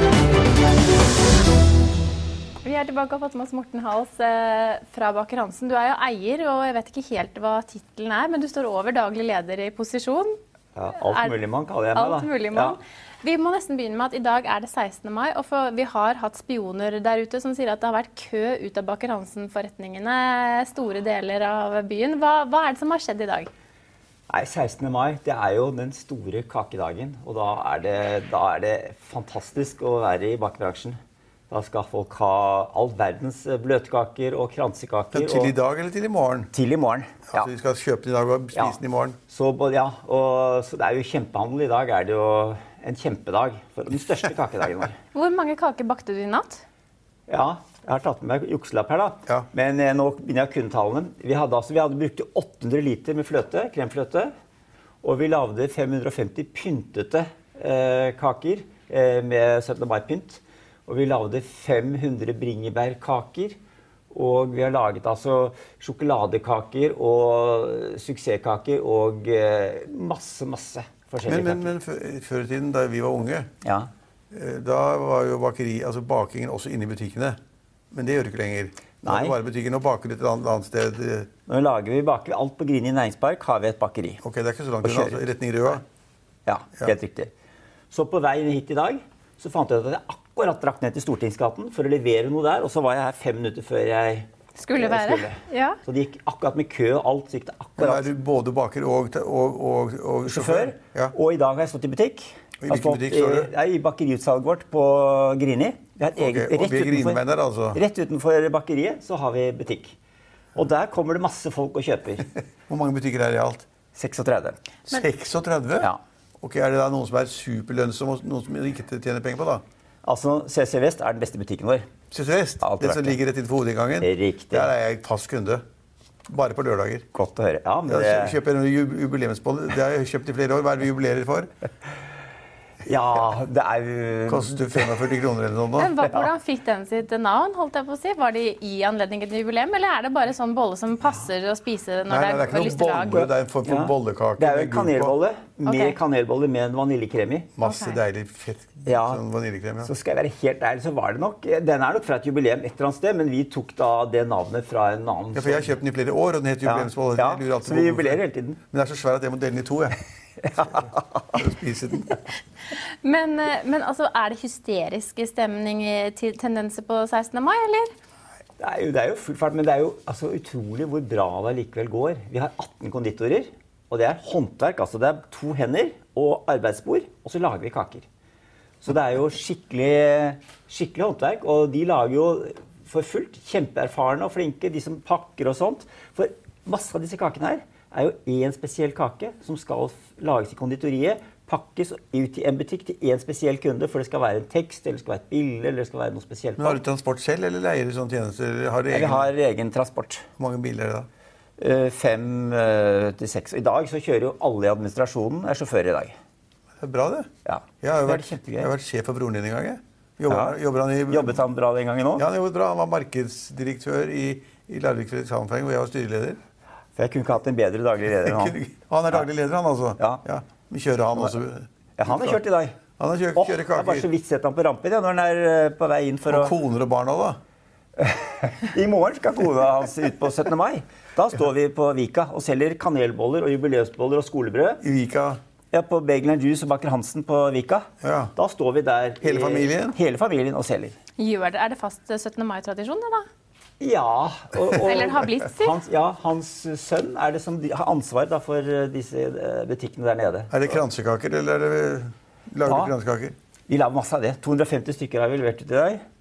Vi er tilbake og har fått med oss Morten Hals eh, fra Baker Hansen. Du er jo eier, og jeg vet ikke helt hva tittelen er, men du står over daglig leder i posisjon. Ja, alt Er- mulig man kaller jeg meg, da. Alt mulig mann. Vi må nesten begynne med at i dag er det 16. mai, og for, vi har hatt spioner der ute som sier at det har vært kø ut av Baker Hansen-forretningene store deler av byen. Hva, hva er det som har skjedd i dag? Nei, 16. mai det er jo den store kakedagen. Og da er det, da er det fantastisk å være i bakebransjen. Da skal folk ha all verdens eh, bløtkaker og kransekaker. Ja, til og- i dag eller til i morgen? Til i morgen. Ja. Så vi skal kjøpe den i dag og spise Ja. den i morgen. Så, både- ja, og, så det er jo kjempehandel. I dag er det jo en kjempedag. For den største kakedagen vår. Hvor mange kaker bakte du i natt? Ja, jeg har tatt med meg jukselapp her, da. Ja. Men eh, nå begynner jeg å kunne tallene. Vi hadde, altså, vi hadde brukt 800 liter med fløte, kremfløte. Og vi lagde 550 pyntete eh, kaker eh, med 17. mai-pynt. Og vi lagde 500 bringebærkaker. Og vi har laget altså sjokoladekaker og suksesskaker og eh, masse, masse Men, forskjellige men, kaker. men fø- før i tiden, da vi var unge, Ja. eh, da var jo bakeri, altså bakingen også inne i butikkene. Men det gjør du ikke lenger. Nå er Nei. det bare butikken og baker et annet, annet sted. eh, Nå lager vi baker alt på Grini næringspark, har vi et bakeri. Ok, det er ikke så langt Og unna. kjører. Altså, i retning Røa. Ja, helt riktig. Så på vei hit i dag så fant jeg ut at jeg akkurat drakk ned til Stortingsgaten for å levere noe der, og så var jeg her fem minutter før jeg Skulle eh, være. Ja. Så det gikk akkurat med kø og alt. Så gikk det Men er akkurat du både baker og, og, og, og sjåfør. sjåfør? Ja. Og i dag har jeg stått i butikk. I Jeg har hvilken stått butikk står i- du? nei, I bakeriutsalget vårt på Grini. Vi har et Ok, eget, og rett, ved utenfor, Griniveien der, altså? rett utenfor bakeriet så har vi butikk. Og der kommer det masse folk og kjøper. Hvor mange butikker er det i alt? 36. 36? Ja. Ok, Er det da noen som er superlønnsomme, og noen som ikke tjener penger på, da? Altså, CC Vest er den beste butikken vår. Sydvest? Alt Den som riktig. ligger rett innenfor hodeinngangen? Riktig. Der er jeg fast kunde. Bare på lørdager. Godt å høre. Ja, men Jeg det... kjøper en jub- jubileumsbolle. Det har jeg kjøpt i flere år. Hva er det vi jubilerer for? Ja, det er jo Koster 45 kroner eller noe Men sånt? hva, hvordan fikk den sitt navn? holdt jeg på å si? Var det i anledning til jubileum, eller er det bare sånn bolle som passer å spise når Nei, nei, det er det ikke er noen lystelag? bolle. Det er en form for Ja. bollekake. Det er jo med en gull på. kanelbolle med Ok. kanelbolle med en vaniljekrem i. Masse Ok. deilig fett Ja. sånn vaniljekrem. Så Ja. skal jeg være helt ærlig, så var det nok Den er nok fra et jubileum et eller annet sted, men vi tok da det navnet fra en annen. Ja, for Jeg har kjøpt den i flere år, og den heter Ja. jubileumsbolle. Ja, Jeg lurer alltid så på vi hvorfor. jubilerer hele tiden. Men den er så svær at jeg må dele den i to. jeg. For å spise den. Men, eh, men altså, er det hysterisk stemning, eh, til- tendenser på 16. mai, eller? Det er jo, det er jo full fart, men det er jo altså, utrolig hvor bra det likevel går. Vi har 18 konditorer, og det er håndverk. altså Det er to hender og arbeidsbord, og så lager vi kaker. Så det er jo skikkelig, skikkelig håndverk, og de lager jo for fullt. Kjempeerfarne og flinke, de som pakker og sånt. For masse av disse kakene her er jo én spesiell kake som skal f- lages i konditoriet, pakkes og ut i en butikk til én spesiell kunde, for det skal være en tekst, eller det skal være et bilde, eller det skal være noe spesielt. Men Har du transport selv, eller leier du sånne tjenester? Har du Ja, Vi egen? har egen transport. Hvor mange biler er det da? Eh, Fem eh, til seks. Og I dag så kjører jo alle i administrasjonen er sjåfører i dag. Det er bra, det. Ja. Jeg har, jo Det er vært, kjempegøy. jeg har vært sjef for broren din en gang. Jeg. Jobber, Ja. jobber han i, Jobbet han bra den gangen Ja, òg? han jobbet bra. Han var markedsdirektør i, i Larvik Fredrikshavnforening, hvor jeg var styreleder. For jeg kunne ikke hatt en bedre daglig leder enn han. Og han er daglig leder, han altså. Ja. Vi kjører han også. Ja, han har kjørt i dag. Han har kjørt, Åh, kjører jeg har bare så kaker. vidt sett han på rampen ja, når han er eh, på vei inn for Og å koner og barn òg, da. I morgen skal kona hans ut på 17. mai. Da står vi på Vika og selger kanelboller og jubileumsboller og skolebrød. I Vika. Ja, På Bagel and Juice og Baker Hansen på Vika. Ja. Da står vi der i- Hele familien? hele familien og selger. Gjør det, er det fast eh, 17. mai-tradisjon, det da? Ja. Og, og, Eller har blitt, si. Hans, ja, hans sønn er det som de, har ansvar da, for eh, disse eh, butikkene der nede. Er det kransekaker, eller er det, lager Ja. du kransekaker? Vi lager masse av det. 250 stykker har vi levert ut i dag.